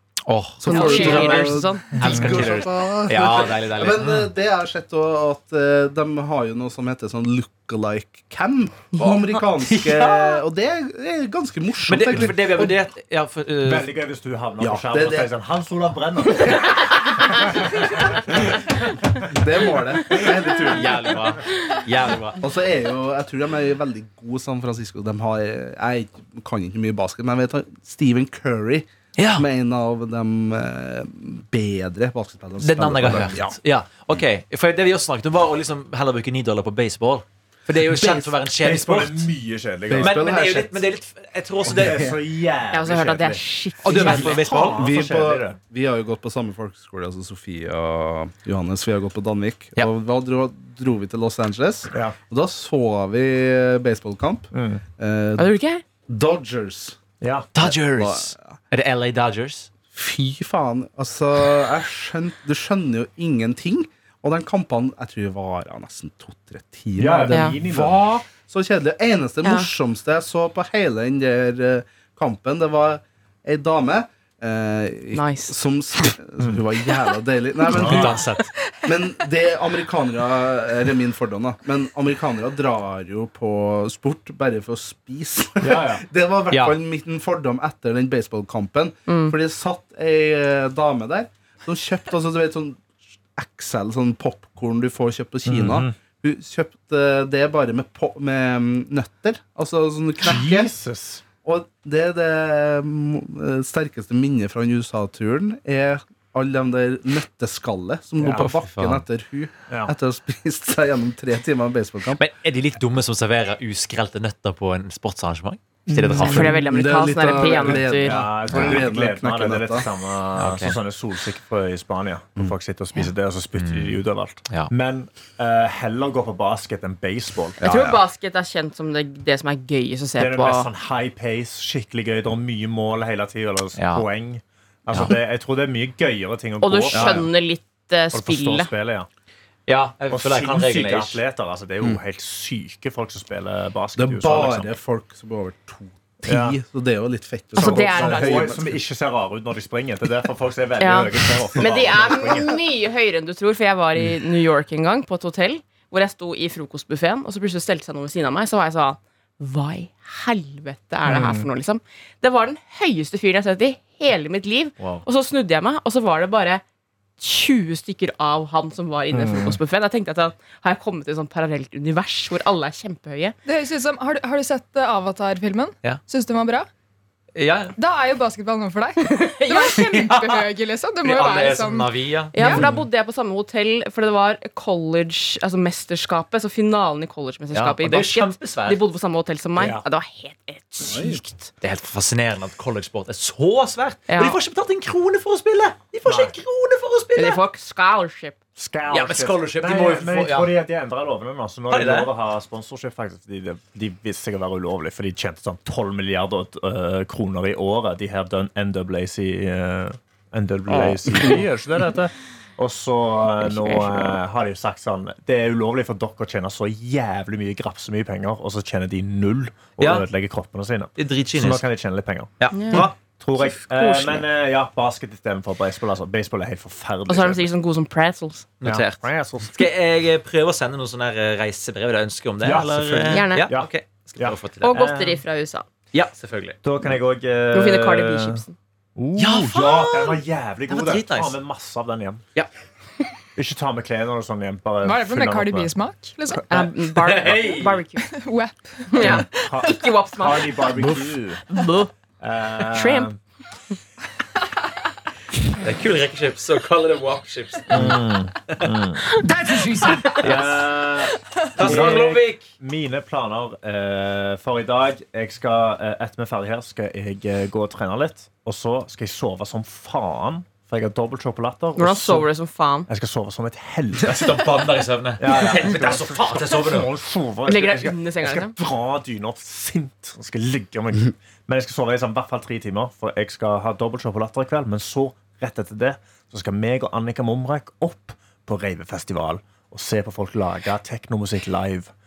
Åh, Så Sånn får du cheerleaders og sånn. elsker Går Killer. sånn, da. Ja, deilig, Ja, deilig. Mm. Men eh, det jeg har sett også, at eh, de har jo noe som heter sånn look-alike cam. Og amerikanske Og det er, det er ganske morsomt. Men det, egentlig. for det vi har vurdert ja, for, uh, Veldig gøy hvis du havner Ja, på skjermen det- og det- sier sånn Hans Olav Brenner. Og det er målet. Det er hele turen. Jævlig bra. Jævlig bra. Og så er jo, jeg tror de er veldig gode i San Francisco. De har, jeg kan ikke mye basket, men jeg vet at Stephen Curry Ja, som er en av de eh, bedre basketspillerne. som det er navnet jeg har spiller på hørt. Ja, ok For Det vi også snakket om, var å liksom heller bruke ni dollar på baseball. For det er jo kjent for å være en kjedelig Baseball er sport. mye kjedeligere. Men, men, det er jo litt, men det er litt Jeg tror også det Det er så Jeg har jævlig også hørt at det er kjedelig. Og du skikkelig har vært på baseball? Vi, Ja, så på, kjedelig det. vi har jo gått på samme folkeskole, altså Sofie og Johannes. Vi har gått på Danvik. Ja. Og da dro, dro vi til Los Angeles, Ja. og da så vi eh, baseballkamp. Mm. Eh, Er du ikke? Dodgers. Ja. Dodgers. Er det LA Dodgers? Fy faen. Altså, jeg skjøn- du skjønner jo ingenting. Og den kampen jeg tror vara nesten to-tre timer. Ja, det Ja. minimal. var så kjedelig. Det eneste Ja. morsomste jeg så på hele den der eh, kampen, det var ei dame eh, Nice. som sp- Hun var jævla deilig. Nei, men, Hun danset. men det amerikanere Eller min fordom, da. Men amerikanere drar jo på sport bare for å spise. Ja, ja. Det var i hvert Ja. fall min fordom etter den baseballkampen. For det satt ei eh, dame der som kjøpte altså, du vet, sånn XL, sånn popkorn du får kjøpt på Kina. Hun kjøpte det bare med, po med mm, nøtter. Altså sånn knekker. Jesus. Og det er det mm, sterkeste minnet fra den USA-turen, er alle de der nøtteskallet som lå Ja, på fy bakken faen. etter hun Ja. etter å ha spist seg gjennom tre timer med baseballkamp. Men er de litt dumme som serverer uskrelte nøtter på en sportsarrangement? Sier det Jeg tror det er veldig Det er amerikansk. litt Det er av- peanøtter. Ja, jeg tror det er litt gleden av det. Det er litt det samme sånn Ok. som sånne solsikker på i Spania. Hvor folk sitter og spiser det, og så spytter de Mm. ut overalt. Ja. Men eh, heller gå på basket enn baseball. Jeg tror basket er kjent som det, det som er gøyest å se Det er det på. mest sånn high pace, skikkelig gøy. Det er mye mål hele tida, eller Ja. poeng. Altså, Ja. det, jeg tror det er mye gøyere ting å Og du gå skjønner litt eh, Og du forstår spillet. spillet, ja. Ja, jeg Og føler jeg kan sinnssyke reglene ikke. atleter. Altså, det Mm. er jo helt syke folk som spiller basket Det i er USA. bare liksom. folk som er over 2,10, Ja. så det er jo litt fett. å Altså, se det på. er en Så lang- høy- Og som ikke ser rare ut når de springer. Det er derfor folk ser veldig Ja. høye ut. ser ofte Men rare de ut er når springer. mye høyere enn du tror, for jeg var i New York en gang, på et hotell, hvor jeg sto i frokostbuffeen, og så plutselig stelte seg noen ved siden av meg, så var jeg sånn Hva i helvete er det her for noe, liksom? Det var den høyeste fyren jeg har sett i hele mitt liv. Wow. Og så snudde jeg meg, og så var det bare 20 stykker av han som var inne i frokostbuffeen. Jeg tenkte at da har jeg kommet til et sånt parallelt univers hvor alle er kjempehøye. Det høres ut som, har, du, har du sett eh, Avatar-filmen? Ja. Syns du den var bra? Ja, Da er jo basketball noe for deg. Du var kjempehøy, liksom. Du må fordi jo alle være er som sånn Navia. Ja, for da bodde jeg på samme hotell, for det var college, altså mesterskapet, så finalen i Ja, og collegemesterskapet i det er jo basket. De kjempesvært. bodde på samme hotell som meg. Ja. Ja. Det var helt, helt sykt. Det er helt fascinerende at college-sport er så svært. Ja. Og de får ikke betalt en krone for å spille! De får ikke en krone for å Men spille! de får scholarship. Scholarship. Ja, men scholarship, de Nei, må jo men få- jeg ja. tror de, de endret lovene nå. Så nå Har er de det det? lov å ha sponsorship, faktisk. fordi De, de visste seg å være ulovlig, for de tjente sånn 12 milliarder øh, kroner eh, Ah. i året. De her done NAAC, øh, NAACP, gjør ikke det det heter? Og så eh, nå eh, har de jo sagt sånn Det er ulovlig for dere å tjene så jævlig mye grapse mye penger, og så tjener de null og Ja. ødelegger kroppene sine. Så Det er nå dritkynisk. kan de tjene litt penger. Ja. Bra. Tror jeg. Eh, men eh, ja, basket istedenfor baseball. Altså. Baseball er helt forferdelig. Og så er de sikkert sånn gode som pretzels. Notert. Ja. Nei, jeg tror- Skal jeg eh, prøve å sende noen sånne her, eh, reisebrev eller ønsker om det? Ja, eller? eh, selvfølgelig. Gjerne. Ja, Ja. ok. Skal prøve å få til det. Og godteri fra USA. Ja, selvfølgelig. Da kan jeg òg Du må finne Cardi B-chipsen. Oh, ja, den var jævlig god. Den var Den dritnice. Ta med masse av den hjem. Ja. Ikke ta med klærne og sånn hjem. Bare Hva er det for fyll med den Cardi opp B-smak? Liksom? Ja, mm, bar Hey! barbecue. Wap. Ja. Har- Ikke wap-smak. Cardi barbecue. Eh, Shrimp. Det er kul rekkechips å kalle det walk-chips. eh, Karsten Blomvik! Mine planer eh, for i dag jeg skal, eh, Etter vi er ferdig her, skal jeg eh, gå og trene litt. Og så skal jeg sove som faen, for jeg har dobbelt sjokolatter. Hvordan sover du som faen? Jeg skal sove som et helvete. Jeg sitter og banner i søvne. Ja, ja. Helvete, altså, faen, jeg sover nå. Jeg skal- Legger deg jeg skal- under senga, Jeg skal dra dyna opp sint. Jeg skal ligge meg Men jeg skal sove i sånn, i hvert fall tre timer, for jeg skal ha dobbelt sjokolatter i kveld. Men så, rett etter det, så skal meg og Annika Momrek opp på Reivefestival og se på folk lage teknomusikk live.